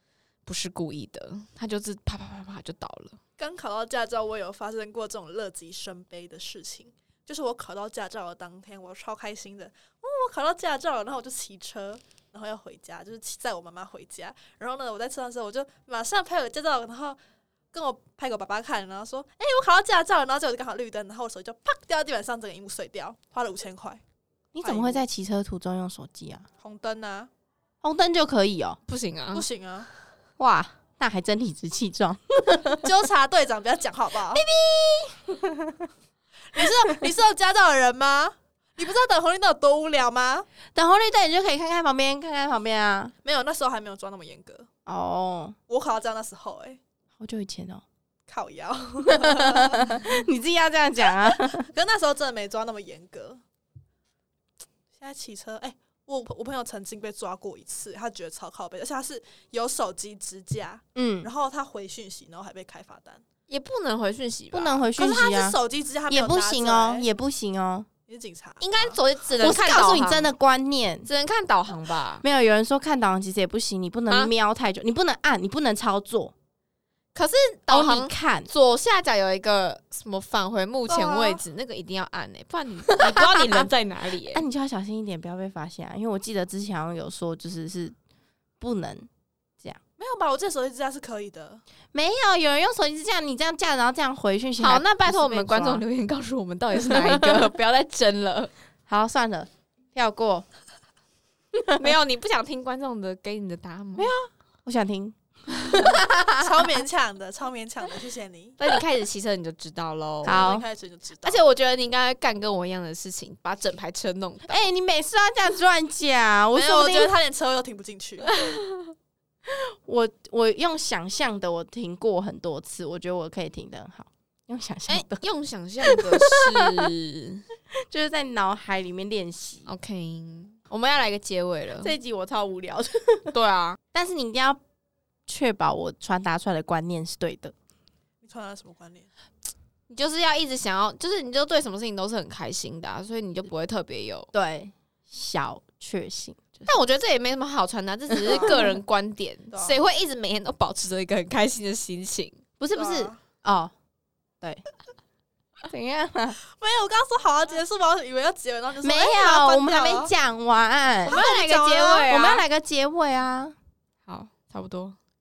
不是故意的，他就是啪啪啪啪就倒了。刚考到驾照，我有发生过这种乐极生悲的事情。就是我考到驾照的当天，我超开心的，哦，我考到驾照了，然后我就骑车，然后要回家，就是骑载我妈妈回家。然后呢，我在车上的时候，我就马上拍我驾照，然后跟我拍给我爸爸看，然后说：“哎、我考到驾照了。”然后结果就刚好绿灯，然后我手机就啪掉到地板上，整个荧幕碎掉，花了五千块。你怎么会在骑车途中用手机啊？红灯啊，红灯就可以哦、不行啊不，行啊！哇，那还真理直气壮。纠察队长不要讲好不好？ 你是你是有家教的人吗？你不知道等红绿灯有多无聊吗？等红绿灯，你就可以看看旁边，看看旁边啊。没有，那时候还没有抓那么严格。哦，我考到这样那时候、欸，哎，好久以前哦、靠腰。 你自己要这样讲啊。可那时候真的没抓那么严格。现在骑车，哎、我我朋友曾经被抓过一次，他觉得超靠背，而且他是有手机支架， 嗯，然后他回讯息，然后还被开罚单。也不能回讯息吧，不能回可讯是他息啊是，手机支架，他没也有不拿行着哦、欸也不行哦、你是警察，应该走只能我是看告诉你导航真的，观念，只能看导航吧。没有有人说看导航其实也不行，你不啊能瞄太久，你不能按，你不能操作，可是导哦，航你看。左下角有一个什么返回目前位置，那个一定要按诶、欸不然你你不知道啊 你人在哪里诶、欸那、你就要小心一点，不要被发现啊！因为我记得之前好像有说，就是是不能没有吧？我这手机支架是可以的。没有有人用手机是这样，你这样架，然后这样回讯息。好，还那拜托我不是被们观众抓留言告诉我们到底是哪一 个，不要再争了。好算了，跳过。 没有，你不想听观众的给你的答案吗？没有，我想听， 超勉强的，超勉强的，谢谢你。等你开始骑车你就知道喽。好一开始就知道。而且我觉得你应该干跟我一样的事情，把整排车弄倒。哎、你每次都要这样子乱讲，我没有，说我不觉得定他连车位都停不进去。 我我用想象的，我听过很多次，我觉得我可以听得很好。用想象哎、的，用想象的是 就是在脑海里面练习。 OK，我们要来一个结尾了。这一集我超无聊的， 对啊，嗯但是你一定要确保我传达出来的观念是对的。你传达什么观念？你就是要一直想要，就是你就对什么事情都是很开心的、啊，所以你就不会特别有。对，小确幸就是但我觉得这也没什么好传达，这只 是个人观点对啊。谁会一直每天都保持着一个很开心的心情？不是不是、对啊哦，对， 怎样没啊、有，我刚刚说好要啊结束吧，我以为要结尾，然后就说没哎把它有，关我们还掉没了讲完，我们要来个结尾、啊，我们要来个结尾啊！好，差不多。